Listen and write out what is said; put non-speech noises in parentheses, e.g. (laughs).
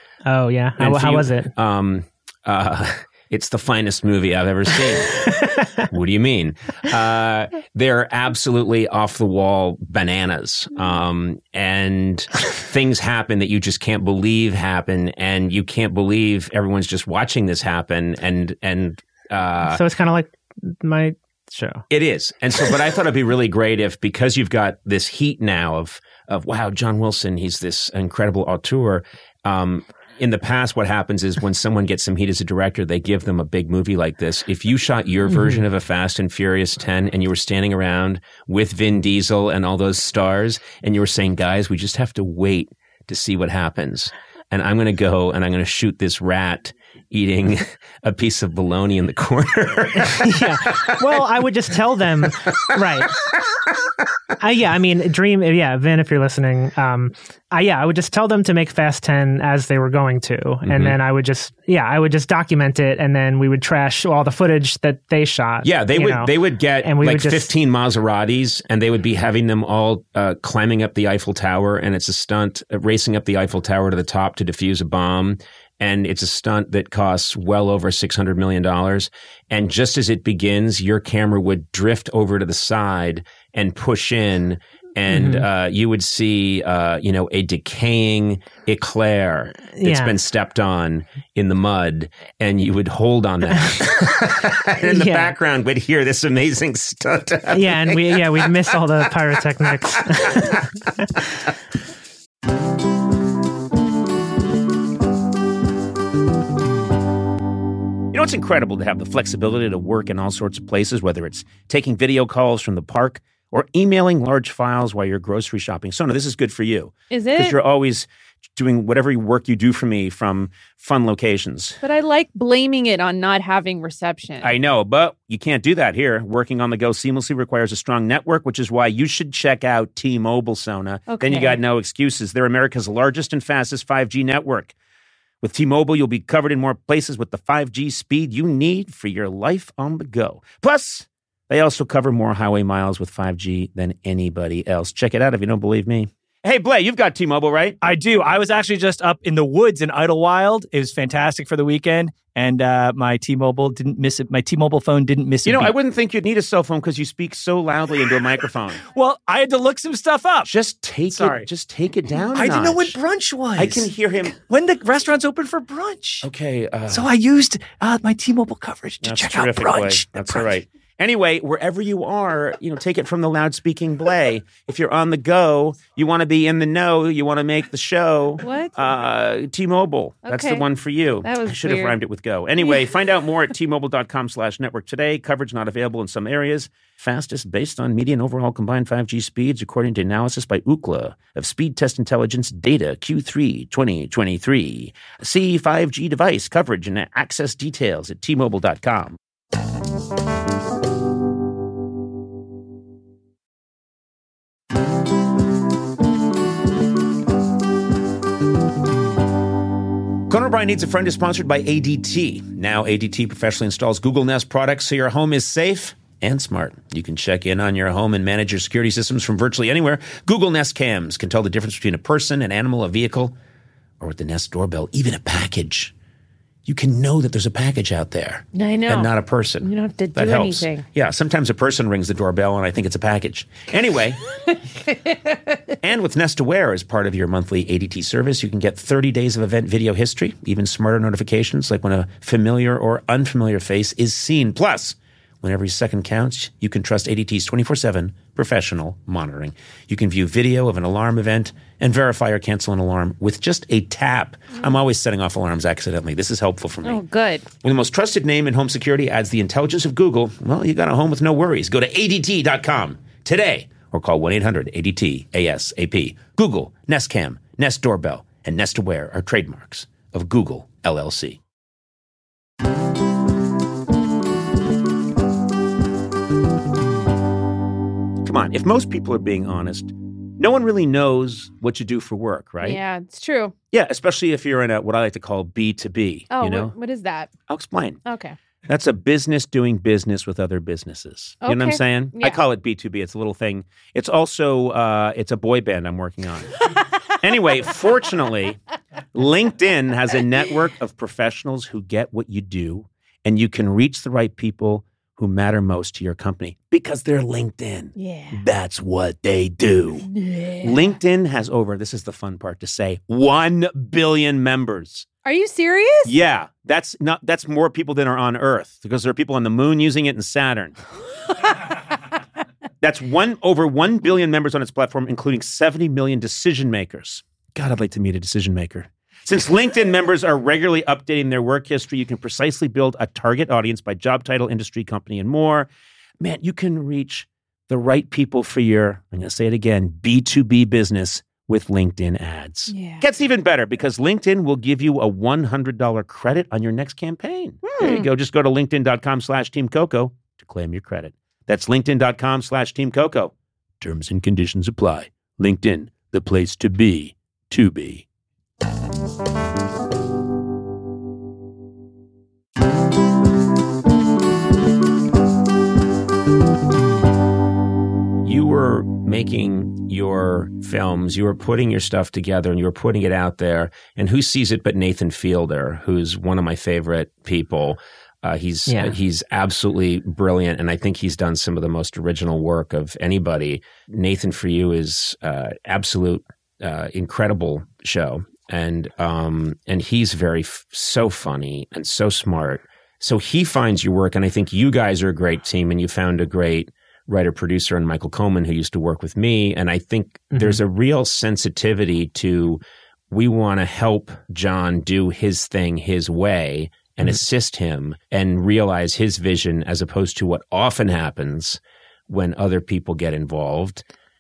Oh yeah. How, how you- was it? Um, uh, it's the finest movie I've ever seen. (laughs) what do you mean? Uh, they're absolutely off the wall bananas. Um, and things happen that you just can't believe happen. And you can't believe everyone's just watching this happen. And, and, uh, so it's kind of like my show. it is. And so, but I thought it'd be really great if, because you've got this heat now of, of wow, John Wilson, he's this incredible auteur. Um, in the past, what happens is when someone gets some heat as a director, they give them a big movie like this. If you shot your mm-hmm. version of a Fast and Furious 10 and you were standing around with Vin Diesel and all those stars and you were saying, guys, we just have to wait to see what happens. And I'm going to go and I'm going to shoot this rat eating a piece of bologna in the corner. (laughs) yeah. Well, I would just tell them, right? Uh, yeah, I mean, dream. Yeah, Vin, if you're listening, um, I, yeah, I would just tell them to make Fast Ten as they were going to, Mm-hmm. and then I would just, yeah, I would just document it, and then we would trash all the footage that they shot. Yeah, they would know. they would get And we like would just- 15 Maseratis and they would be having them all uh, climbing up the Eiffel Tower and it's a stunt uh, racing up the Eiffel Tower to the top to defuse a bomb and it's a stunt that costs well over 600 million dollars and just as it begins your camera would drift over to the side and push in and Mm-hmm. uh, you would see, uh, you know, a decaying eclair that's Yeah. been stepped on in the mud, and you would hold on that. (laughs) and in the Yeah. background, we'd hear this amazing stunt. yeah, and we yeah we'd miss all the (laughs) pyrotechnics. (laughs) it's incredible to have the flexibility to work in all sorts of places, whether it's taking video calls from the park or emailing large files while you're grocery shopping. Sona, this is good for you Is it? because you're always doing whatever work you do for me from fun locations. But I like blaming it on not having reception. I know, but you can't do that here. Working on the go seamlessly requires a strong network, which is why you should check out T-Mobile Sona. Okay. Then you got no excuses. They're America's largest and fastest 5G network. With T-Mobile, you'll be covered in more places with the 5G speed you need for your life on the go. Plus, they also cover more highway miles with 5G than anybody else. Check it out if you don't believe me. Hey, Blay, you've got T-Mobile, right? I do. I was actually just up in the woods in Idyllwild. It was fantastic for the weekend, and uh, my T-Mobile didn't miss it. My T-Mobile phone didn't miss it. You know, I wouldn't think you'd need a cell phone because you speak so loudly into a microphone. (laughs) well, I had to look some stuff up. Just take Sorry. it. Just take it down. I didn't know what brunch was. I can hear him. when the restaurant's open for brunch. Okay. Uh, So I used uh, my T-Mobile coverage to check out brunch. That's Brunch. all right. Anyway, wherever you are, you know, take it from the loudspeaking Blay. If you're on the go, you want to be in the know, you want to make the show. What? Uh, T-Mobile. That's the one for you. That was I should have rhymed it with go. Anyway, (laughs) find out more at T-Mobile.com slash network today. Coverage not available in some areas. Fastest based on median overall combined 5G speeds, according to analysis by Ookla of Speed Test Intelligence Data Q3 2023. See 5G device coverage and access details at T-Mobile.com. Conan O'Brien Needs a Friend is sponsored by ADT. Now, ADT professionally installs Google Nest products so your home is safe and smart. You can check in on your home and manage your security systems from virtually anywhere. Google Nest cams can tell the difference between a person, an animal, a vehicle, or with the Nest doorbell, even a package. You can know that there's a package out there. I know. And not a person. You don't have to That do helps. anything. Yeah, sometimes a person rings the doorbell and I think it's a package. Anyway, (laughs) and with Nest Aware as part of your monthly ADT service, you can get 30 days of event video history, even smarter notifications like when a familiar or unfamiliar face is seen. Plus, when every second counts, you can trust ADT's 24 7 professional monitoring. You can view video of an alarm event and verify or cancel an alarm with just a tap. I'm always setting off alarms accidentally. This is helpful for me. oh, good. When the most trusted name in home security adds the intelligence of Google, well, you got a home with no worries. Go to ADT.com today or call 1 800 ADT ASAP. Google, Nest Cam, Nest Doorbell, and Nest Aware are trademarks of Google LLC. Come on, if most people are being honest, no one really knows what you do for work, right? Yeah, it's true. Yeah, especially if you're in a what I like to call B2B. Oh, you know? what, what is that? I'll explain. Okay. That's a business doing business with other businesses. You know what I'm Okay. saying? I call it B2B. It's a little thing. It's also uh, it's a boy band I'm working on. (laughs) Anyway, fortunately, LinkedIn has a network of professionals who get what you do, and you can reach the right people who matter most to your company because they're LinkedIn. Yeah. That's what they do. LinkedIn has over, this is the fun part to say, 1 billion members. Are you serious? Yeah, that's not that's more people than are on Earth because there are people on the moon using it and Saturn. (laughs) that's one over 1 billion members on its platform including 70 million decision makers. God, I'd like to meet a decision maker. Since LinkedIn members are regularly updating their work history, you can precisely build a target audience by job title, industry, company, and more. Man, you can reach the right people for your, I'm going to say it again, B2B business with LinkedIn ads. Yeah. Gets even better because LinkedIn will give you a $100 credit on your next campaign. There you hmm. go. Just go to linkedin.com slash Team Coco to claim your credit. That's linkedin.com slash Team Coco. Terms and conditions apply. LinkedIn, the place to be, to be. You were making your films, you were putting your stuff together and you were putting it out there. And who sees it but Nathan Fielder, who's one of my favorite people. Uh, he's Yeah. he's absolutely brilliant, and I think he's done some of the most original work of anybody. Nathan for you is uh, absolute uh, incredible show, and um, and he's very f- so funny and so smart. So he finds your work, and I think you guys are a great team, and you found a great writer producer and Michael Koman who used to work with me, and I think there's a real sensitivity to we want to help John do his thing his way and assist him and realize his vision as opposed to what often happens when other people get involved